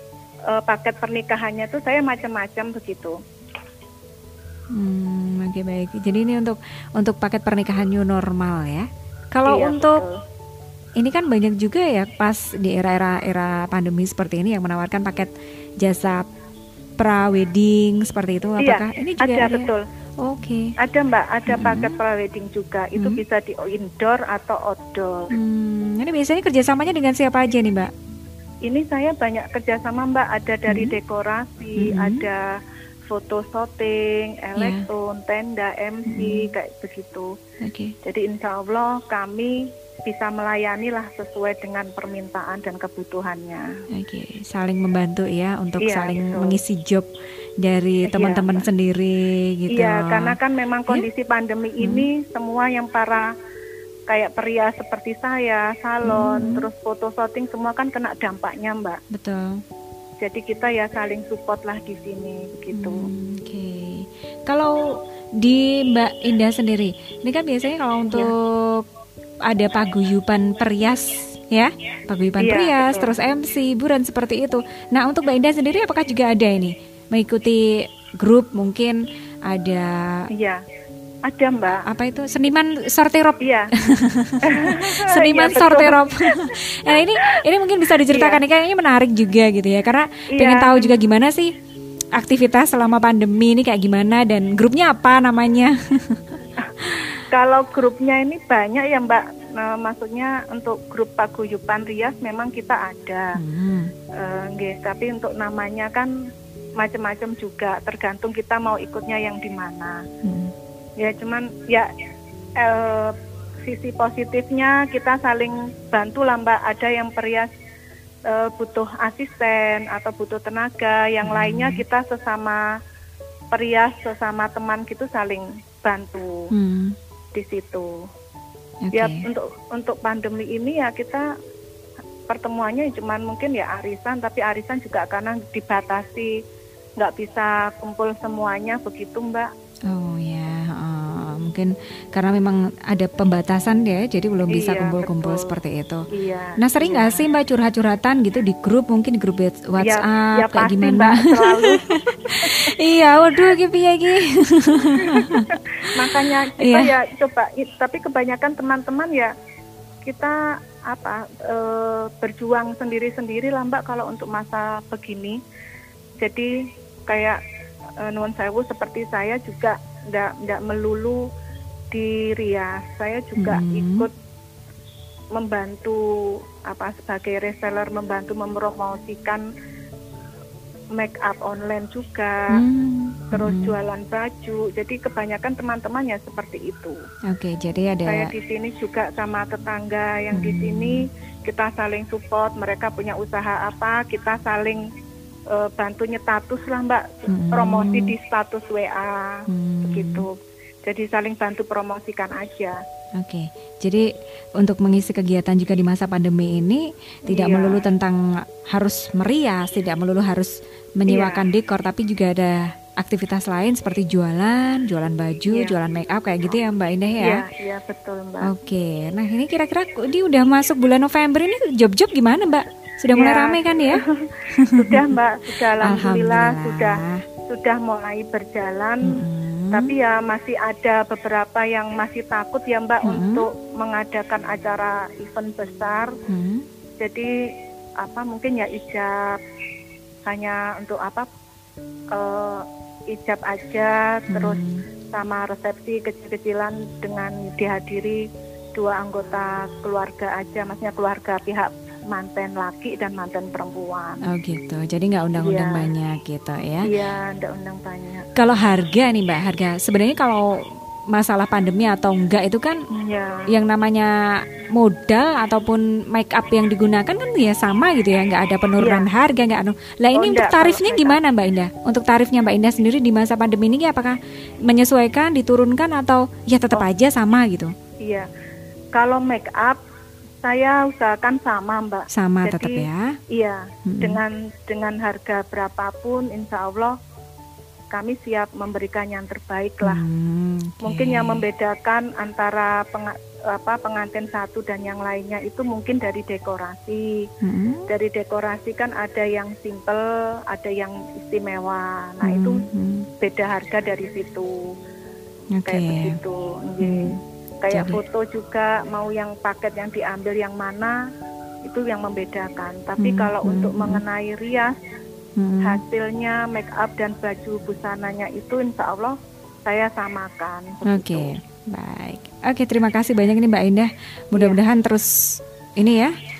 eh, paket pernikahannya itu saya macam-macam begitu. Hmm, oke baik. Jadi ini untuk untuk paket pernikahan new normal ya. Kalau Iya, untuk betul. ini kan banyak juga ya pas di era-era era pandemi seperti ini yang menawarkan paket jasa pra wedding seperti itu. Iya, Apakah ini juga ada ada? betul. Oke. Ada Mbak, ada Mm-mm. paket prewedding juga. Itu Mm. bisa di indoor atau outdoor. Hmm, ini biasanya kerjasamanya dengan siapa aja nih Mbak? Ini saya banyak kerjasama Mbak. Ada dari Mhm. dekorasi, Mhm. ada foto shooting, elektron, tenda, MC, Mhm. kayak begitu. Oke. Jadi insya Allah kami bisa melayani lah sesuai dengan permintaan dan kebutuhannya. Oke, saling membantu ya untuk Iya, saling betul. mengisi job dari Iya, teman-teman Mbak. sendiri gitu. Iya, karena kan memang Ya. kondisi pandemi ini semua yang para kayak pria seperti saya, salon, Mhm. terus foto shooting semua kan kena dampaknya, Mbak. Betul. Jadi kita ya saling support lah di sini begitu. Hmm, Oke. Kalau di Mbak Indah sendiri, ini kan biasanya kalau Iya. untuk ada paguyuban perias ya, paguyuban Iya, perias, betul. terus MC, hiburan seperti itu. Nah, untuk Mbak Indah sendiri apakah juga ada ini mengikuti grup mungkin ada Iya. Ada, Mbak. apa itu seniman sortirop Iya. seniman Iya, betul. sortirop. nah ini ini mungkin bisa diceritakan Iya. kayaknya menarik juga gitu ya karena Iya. pengen tahu juga gimana sih aktivitas selama pandemi ini kayak gimana dan grupnya apa namanya. Kalau grupnya ini banyak ya, Mbak. Nah, maksudnya untuk grup paguyuban rias memang kita ada. Hmm. Nggih, tapi untuk namanya kan macam-macam juga, tergantung kita mau ikutnya yang di mana. Hmm. Ya cuman ya eh, sisi positifnya kita saling bantu lah Mbak. Ada yang perias butuh asisten atau butuh tenaga, yang Hmm. lainnya kita sesama perias sesama teman gitu saling bantu Hmm. Di situ. Oke. Ya untuk untuk pandemi ini ya kita pertemuannya cuman mungkin ya arisan, tapi arisan juga karena dibatasi nggak bisa kumpul semuanya begitu Mbak. Oh ya, heeh. Mungkin karena memang ada pembatasan ya, jadi belum bisa Iya, kumpul-kumpul betul. seperti itu. Iya. Nah sering nggak sih mbak curhat-curhatan gitu di grup mungkin di grup WhatsApp ya, ya kayak pasti gimana? Mbak selalu. iya, waduh gitu ya Gi. Makanya kita Iya. ya coba tapi kebanyakan teman-teman ya kita apa eh, berjuang sendiri-sendiri lah Mbak kalau untuk masa begini. Jadi kayak eh, nuwun sewu seperti saya juga ndak ndak melulu di Rias. Saya juga Mhm. ikut membantu apa sebagai reseller membantu mempromosikan make up online juga Hmm, terus hmm. jualan baju. Jadi kebanyakan teman-teman ya seperti itu. Oke, jadi ada Saya di sini juga sama tetangga yang di Hmm. sini kita saling support. Mereka punya usaha apa, kita saling eh, bantu nyetatus lah Mbak, Hmm. promosi di status WA Hmm. begitu. Jadi saling bantu promosikan aja. Oke, jadi untuk mengisi kegiatan juga di masa pandemi ini tidak Iya. melulu tentang harus merias, tidak melulu harus menyewakan Iya. dekor, tapi juga ada aktivitas lain seperti jualan, jualan baju, Iya. jualan make up kayak gitu ya Mbak Indah ya. Iya, iya betul Mbak. Oke, nah ini kira-kira ini udah masuk bulan November ini job-job gimana Mbak? Sudah mulai Ya. rame kan ya? Sudah Mbak, sudah alhamdulillah, Alhamdulillah. sudah sudah mulai berjalan. Mm-mm. Tapi ya masih ada beberapa yang masih takut ya Mbak Mm-mm. untuk mengadakan acara event besar. Hmm. Jadi apa mungkin ya ijab hanya untuk apa eh, ijab aja terus Hmm. sama resepsi kecil-kecilan dengan dihadiri dua anggota keluarga aja, maksudnya keluarga pihak manten laki dan manten perempuan. Oh gitu. Jadi nggak undang-undang Iya. banyak gitu ya. Iya, ndak undang banyak. Kalau harga nih Mbak, harga sebenarnya kalau masalah pandemi atau enggak itu kan Iya. yang namanya modal ataupun make up yang digunakan kan ya sama gitu ya, nggak ada penurunan harga, nggak anu. Lah. Oh, ini untuk enggak, kalau tarifnya gimana Mbak Indah? Untuk tarifnya Mbak Indah sendiri di masa pandemi ini apakah menyesuaikan, diturunkan atau ya tetap Oh. aja sama gitu? Iya. Kalau make up saya usahakan sama, Mbak. Sama Jadi, tetap ya. Iya, Mm-mm. dengan dengan harga berapapun insya Allah kami siap memberikan yang terbaik lah. Hmm, oke. Mungkin yang membedakan antara penga- apa pengantin satu dan yang lainnya itu mungkin dari dekorasi. Hmm, Dari dekorasi kan ada yang simple, ada yang istimewa. Nah, itu hmm, beda harga dari situ. Oke. Kayak begitu. nggih. Hmm. Kayak Jadi- foto juga mau yang paket yang diambil yang mana itu yang membedakan. Tapi Hmm, kalau hmm, untuk hmm. mengenai rias Hmm. hasilnya make up dan baju busananya itu insya Allah saya samakan. Oke, begitu. baik. Oke, terima kasih banyak nih Mbak Indah. Mudah-mudahan terus ini ya